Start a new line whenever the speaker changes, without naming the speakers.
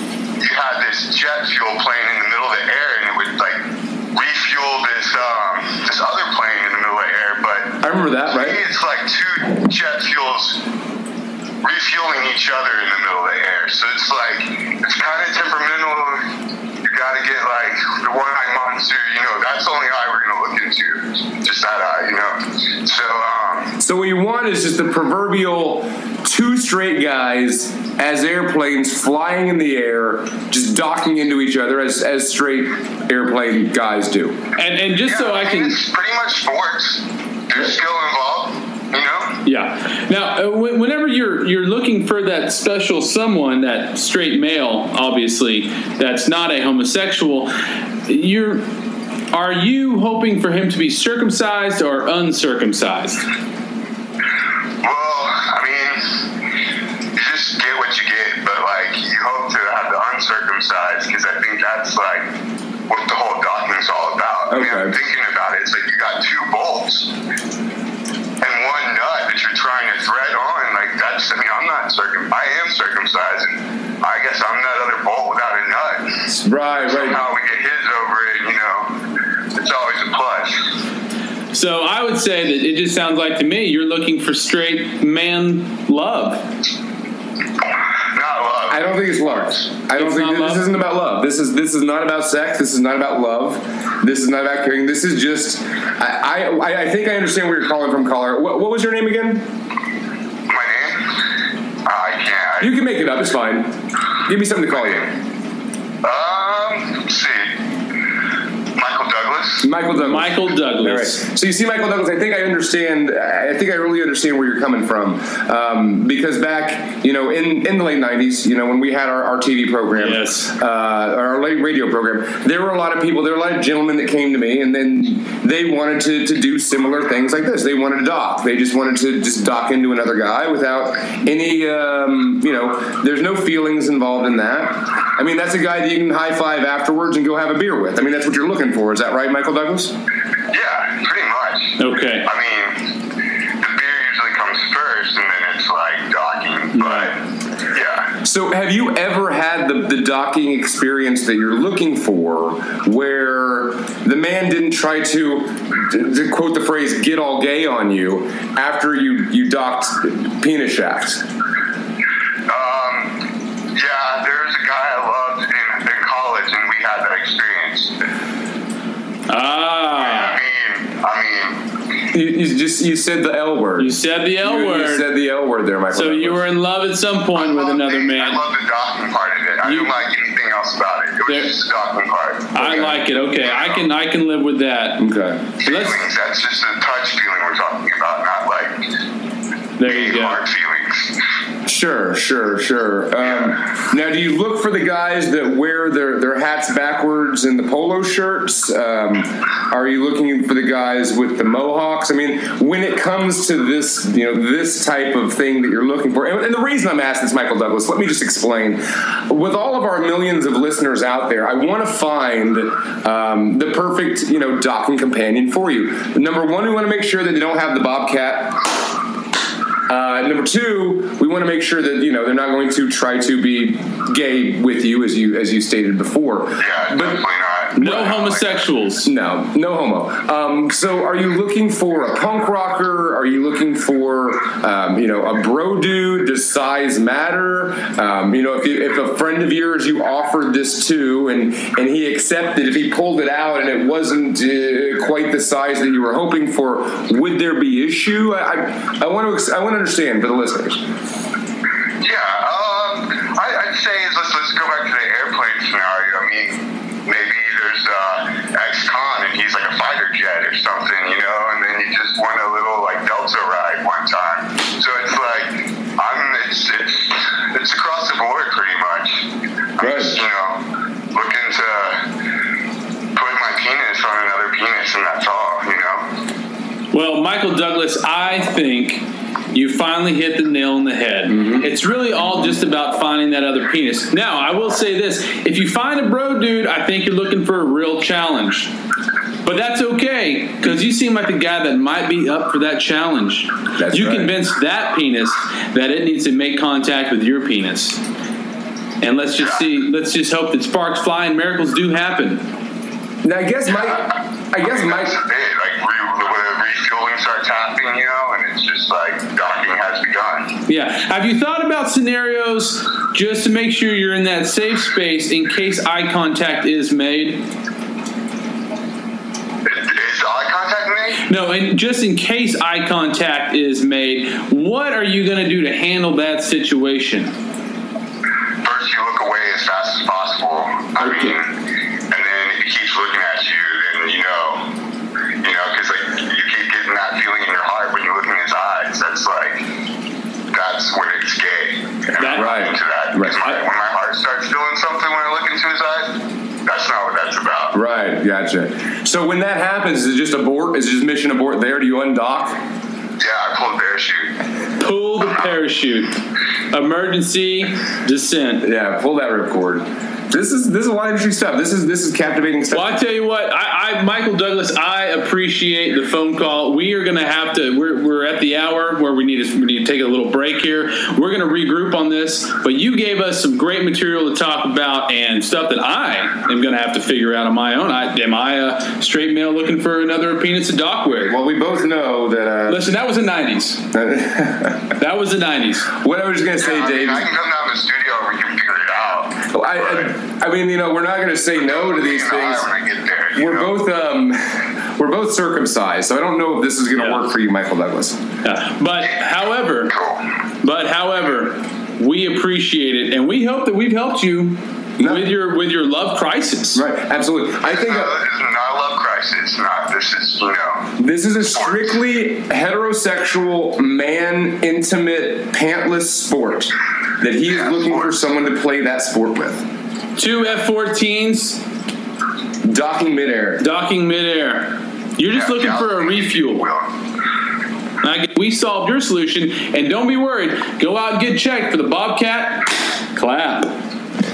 you had this jet fuel plane in the middle of the air, and it would like refuel this um, this other plane in the middle of the air. But
I remember that,
to me,
right?
it's like two jet fuels refueling each other in the middle of the air. So it's like it's kind of temperamental. You got to get like the one eye monster. You know, that's the only eye we're gonna look into. Just that eye. You know. So um,
So what you want is just the proverbial two straight guys as airplanes flying in the air, just docking into each other as, as straight airplane guys do.
And and just so I
mean,
can
It's pretty much sports. There's skill involved. You know.
Yeah. Now, uh, wh- whenever you're you're looking for that special someone, that straight male, obviously, that's not a homosexual, you're are you hoping for him to be circumcised or uncircumcised?
Well, I mean, you just get what you get, but like you hope to have the uncircumcised because I think that's like what the whole docking's all about. I mean, I'm
Okay.
thinking about it. It's like you got two bolts and one nut that you're trying to thread on. Like that's. I mean, I'm not circum. I am circumcised, and I guess I'm that other bolt without a nut.
Right, right.
Somehow we get his over it. You know, it's always a plus.
So I would say that it just sounds like to me you're looking for straight man love.
Not love.
I don't think it's love. I don't
It's
think
not
this,
love?
isn't about love. This is this is not about sex. This is not about love. This is not about caring. This is just. I I- I, I think I understand where you're calling from, caller. What, what was your name again?
My name? I can't.
You can make it up. It's fine. Give me something to call you.
Um, let's see. Michael Douglas.
Michael Douglas.
Michael
All right.
Douglas.
So you see, Michael Douglas. I think I understand. I think I really understand where you're coming from, um, because back, you know, in, in the late '90s, you know, when we had our, our TV program,
Yes.
uh, our late radio program, there were a lot of people. There were a lot of gentlemen that came to me, and then they wanted to, to do similar things like this. They wanted to dock. They just wanted to just dock into another guy without any, um, you know, there's no feelings involved in that. I mean, that's a guy that you can high five afterwards and go have a beer with. I mean, that's what you're looking for. Is that right, Michael Douglas?
Yeah, pretty much.
Okay.
I mean, the beer usually comes first, and then it's like
Mm-hmm.
docking. But yeah,
So, have you ever had the, the docking experience that you're looking for where the man didn't try to, to quote the phrase, get all gay on you after you, you docked penis shafts?
um, yeah. There was a guy I loved in, in college, and we had that experience. I
Ah,
mean, I mean,
You, you just you said the L word.
you said the L
You- you
word.
said the L word there, Michael.
So you were in love at some
I
point with
loved
another
it. I
man.
love the docking part of it. I
You-
didn't like anything else about it. It was
There-
just the docking part.
I like it. Okay, I can I can live with that.
Okay.
Let's-
feelings. That's just the touch feeling we're talking about, not like
There you
big
go.
hard feelings.
Sure, sure, sure. Um, now, do you look for the guys that wear their, their hats backwards and the polo shirts? Um, are you looking for the guys with the mohawks? I mean, when it comes to this, you know, this type of thing that you're looking for, and, and the reason I'm asking this, Michael Douglas, let me just explain. With all of our millions of listeners out there, I want to find um, the perfect, you know, docking companion for you. Number one, we want to make sure that they don't have the bobcat uh, number two, we want to make sure that you know they're not going to try to be gay with you, as you as you stated before.
Yeah,
but
definitely not.
No
Right.
homosexuals.
no, no homo. Um, so, are you looking for a punk rocker? Are you looking for um, you know a bro dude? Does size matter? Um, you know, if, you, if a friend of yours you offered this to and and he accepted, if he pulled it out and it wasn't uh, quite the size that you were hoping for, would there be issue? I I, I want to ex- I want to understand for the listeners.
Yeah, um, I, I'd say is let's let's go back to the airplane scenario. I mean, maybe there's uh, ex-con and he's like a fighter jet or something, you know, and then you just won a little like Delta ride one time. So it's like I'm it's it's it's across the board pretty much. I'm
Right.
just, you know, looking to put my penis on another penis, and that's all, you know.
Well, Michael Douglas, I think you finally hit the nail on the head.
Mm-hmm.
It's really all just about finding that other penis. Now, I will say this if you find a bro dude, I think you're looking for a real challenge. But that's okay, because you seem like the guy that might be up for that challenge.
That's
you
right.
convinced that penis that it needs to make contact with your penis. And let's just see, let's just hope that sparks fly and miracles do happen.
Now, I guess Mike. I guess Mike.
That's it. Like re- when the refueling starts happening, you know, and it's just like docking has begun.
Yeah, Yeah. Have you thought about scenarios just to make sure you're in that safe space in case eye contact is made?
Is, is eye contact me?
No, and just in case eye contact is made, what are you going to do to handle that situation?
First, you look away as fast as possible. I
Okay.
mean, and then if he keeps looking at you, then you know, you know, because like you keep getting that feeling in your heart when you look in his eyes. That's like, that's when it's gay. And
That-
I'm
right.
into that. 'Cause
Right.
My, when my heart starts feeling something when I look into his eyes, that's not what that's about.
Right, gotcha. So when that happens, is it just abort? Is it just mission abort there? Do you undock?
Yeah, I pulled parachute.
Pull the parachute. Emergency descent.
Yeah, pull that ripcord. This is this is a lot of interesting stuff. This is this is captivating stuff.
Well, I tell you what, I, I Michael Douglas, I appreciate the phone call. We are going to have to. We're, we're at the hour where we need to we need to take a little break here. We're going to regroup on this, but you gave us some great material to talk about and stuff that I am going to have to figure out on my own. I, am I a straight male looking for another penis to dock with?
Well, we both know that.
Listen, that was the '90s.
Uh,
That was the '90s.
what I was gonna say,
Yeah, I mean,
Dave.
I can come down to the studio and we can figure it out.
I, I, I mean, you know, we're not gonna say no to
Look me
these
in the eye
things.
When I get there, you
We're
know?
both um, we're both circumcised, so I don't know if this is gonna
Yeah.
work for you, Michael Douglas.
Yeah. But however,
Cool.
But however, we appreciate it, and we hope that we've helped you
No.
with your with your love crisis.
Right, absolutely. I think. uh,
No, this is not a love crisis. It's not. This is you know.
This is a strictly heterosexual, man, intimate, pantless sport that he is
Yeah,
looking for
sport.
someone to play that sport with.
Two F-14s
Docking midair.
docking midair. You're just
yeah,
looking for a
Calvin, if you
refuel.
will.
I g- we solved your solution, and don't be worried. Go out and get checked for the Bobcat. Clap.